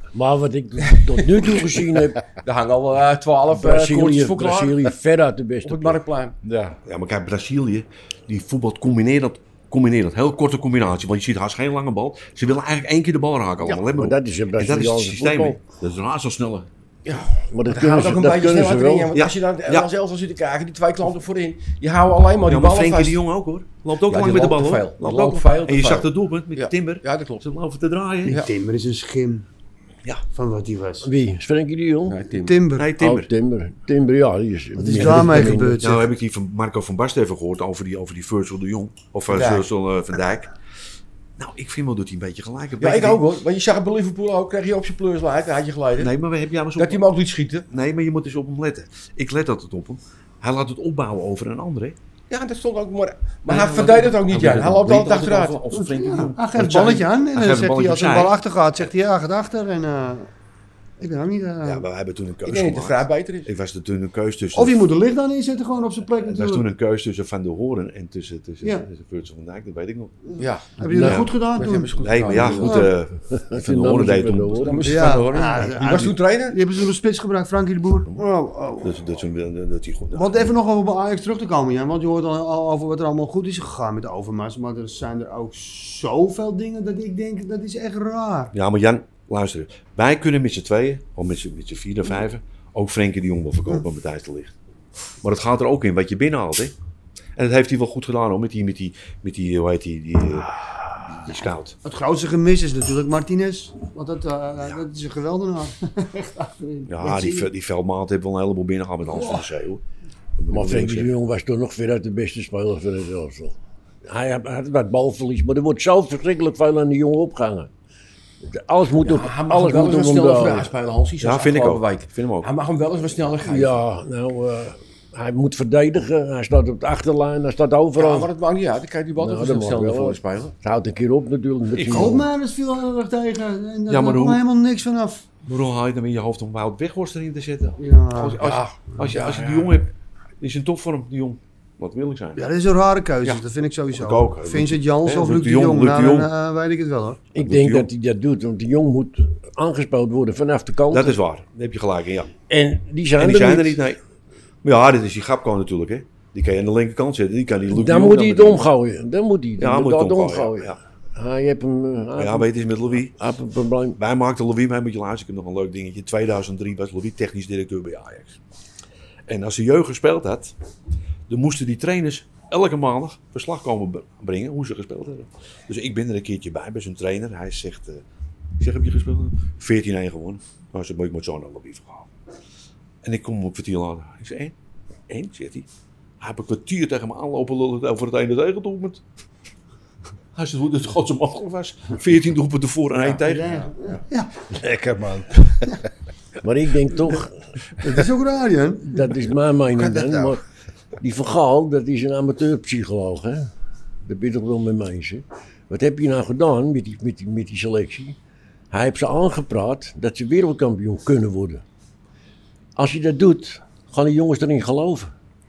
Maar wat ik tot nu toe gezien heb, Er hangen al eh, 12 uh, koortjes Brazilië, voor klaar Brazilië veruit de op beste. het marktplein. Ja. Ja, maar kijk, Brazilië, die voetbalt combineert dat. Combineert dat. Heel korte combinatie, want je ziet haast geen lange bal. Ze willen eigenlijk één keer de bal raken allemaal. Let maar maar op. dat is een en dat is het Braziliaanse systeem. voetbal. hè. Dat is een zo sneller. Maar dat Hou kunnen toch ze, een dat beetje kunnen snel ze achterin. ja, wel. Want Ja. als je dan Ja. als Elsa zit te kijken, die twee klanten voorin. Je houdt alleen maar Ja, die maar ballen Frenkie vast. de Jong ook hoor. Loopt ook Ja, lang die met de bal loopt te hoor. veel. Die Loopt loopt ook- veel te En je veel. zag dat doelpunt met Ja. Timber. Ja, dat klopt. Ze lopen te draaien. Die Ja. Timber is een schim Ja. van wat hij was. Wie? Frenkie de Jong? Nee, Tim. Timber. Nee, Timber. Timber. Oh, Timber. Timber, ja. Die is, Wat is daarmee gebeurd? zeg? Nou heb ik die van Marco van Basten even gehoord over die, over die Virgil de Jong. Of eh, Dijk. Virgil eh, van Dijk. Nou, ik vind wel dat hij een beetje gelijk heeft. Ja, Weet ik je ook die- hoor. Want je zag het bij Liverpool ook. Kreeg je op zijn pleurslaat. Daar had je geleden. Nee, maar we hebben jou eens dat hij op... hem ook liet schieten. Nee, maar je moet eens op hem letten. Ik let altijd op hem. Hij laat het opbouwen over een ander. hè. Ja, dat stond ook maar. Maar hij verdedigt het ook niet, Jan. Hij loopt altijd achteruit. Of Frenkie de Jong. Hij geeft Want het balletje zij- aan en geeft dan een zegt hij balletje als een opzij. bal achter gaat, zegt hij ja, gaat achter. En eh, ik ben ook niet... eh, Ja, maar we hebben toen een Ik keuze denk dat de vrij gemaakt. beter is. Ik was er toen een keuze tussen... Of je moet er licht aan inzetten gewoon op zijn plek Het was toen natuurlijk. een keuze tussen Van der Horen en tussen, tussen, Ja. tussen Virgil van Dijk. Dat weet ik nog. Ja. Hebben jullie dat Nou, goed gedaan Dat toen? hebben Die ze goed Nee, maar ja, gedaan. goed. Ja. eh, van der Horen deed toen... Dan moest je Ja. het van horen. Ja, Wie ja, was die- toen trainer? hebben ze door de spits gebruikt, Frankie de Boer. Dus- Dat, dat, dat, dat hij goed... Want even nog over bij Ajax terug te komen, Jan. Want je hoort al, al over wat er allemaal goed is gegaan met Overmars. Maar er zijn er ook zoveel dingen dat ik denk, dat is echt raar. Ja, maar Jan, luister. Wij kunnen met z'n tweeën, of met z'n, met z'n vier en vijven, ook Frenkie de Jong wel verkopen aan Matthijs de Ligt. Maar het gaat er ook in wat je binnenhaalt, hè. En dat heeft hij wel goed gedaan, hoor. Met die, met die, met die hoe heet die, die, eh, die, die scout. Het grootste gemis is natuurlijk Martinez. Want dat, eh, dat is een geweldenaar. Echt achterin. Ja, Dat die, zie ve- je. die veldmaat heeft wel een heleboel binnengehaald met Hans van der Oh. Zeeuw. Maar Frenkie de Jong was toch nog veruit de beste speler van het elftal. Hij had, had wat balverlies, maar er wordt zo verschrikkelijk veel aan die jongen opgehangen. Alles moet op, Hij mag hem alles wel moet eens op wat hem sneller doen. vandaag spelen, Hansie. Ja, vind ik ook. Vind hem ook. Hij mag hem wel eens wat sneller gaan. Ja, nou, eh, hij moet verdedigen. Hij staat op de achterlijn, hij staat overal. Ja, maar het maakt niet uit. Dan krijg je die bal Nou, toch dat wel mag sneller wel. voor spelen. Het houdt een keer op natuurlijk. met Ik die Ook jongen. maar, dat viel heel erg tegen. En daar Ja, ja, maar hoe- helemaal niks vanaf. Waarom haal je dan in je hoofd om Wout Weghorst erin te zetten? Ja. Als, als, als je, als je die jong hebt, is een topvorm, die jong. Wat wil ik zijn? ja, dat is een rare keuze. Dat vind ik sowieso. Ik ook. Vincent Jans Hè, of Luc Luc de Jong. Nou, dan eh, weet ik het wel hoor. Ik denk moet de jong- dat hij dat doet, want de jong moet aangespeeld worden vanaf de kant. Dat is waar. Daar heb je gelijk in, ja. En die zijn, En die er, zijn niet. er niet, nee. Maar ja, dit is die Gapko natuurlijk, hè. Die kan je aan de linkerkant zetten. Die kan die Luc de Dan Jong moet hij het meteen- omgooien. Dan moet hij het Ja, hij moet inderdaad het omgooien, omgooien. ja. Hij heeft hem... eh, hij Maar ja, heeft weet je, het is met Louis. hij heeft een probleem. Wij maakten Louis, maar moet je luisteren, ik heb nog een leuk dingetje. 2003 was Louis technisch directeur bij Ajax. En als de jeugd gespeeld had, dan moesten die trainers elke maandag verslag komen be- brengen hoe ze gespeeld hebben. Dus ik ben er een keertje bij, bij zijn trainer. Hij zegt, eh, ik zeg, heb je gespeeld? 14-1 gewonnen. Nou, ze moet ik moet zo naar Louis verhaal. En ik kom op kwartier later. Ik zeg, één? Eén, zegt hij. Hij heeft een kwartier tegen me aanlopen lullen over het ene tegendoelpunt. Hij zegt, hoe dat godse mogelijk was. 14 doelpunten voor en één tegen. Ja. Lekker man. Maar ik denk toch, Dat is ook raar, Jan. dat is mijn mening Kan dat dan, nou? maar die Van Gaal, dat is een amateurpsycholoog, hè? Daar ben je toch wel mee eens, hè? Wat heb je nou gedaan met die, met die, met die selectie? Hij heeft ze aangepraat dat ze wereldkampioen kunnen worden. Als je dat doet, gaan de jongens erin geloven.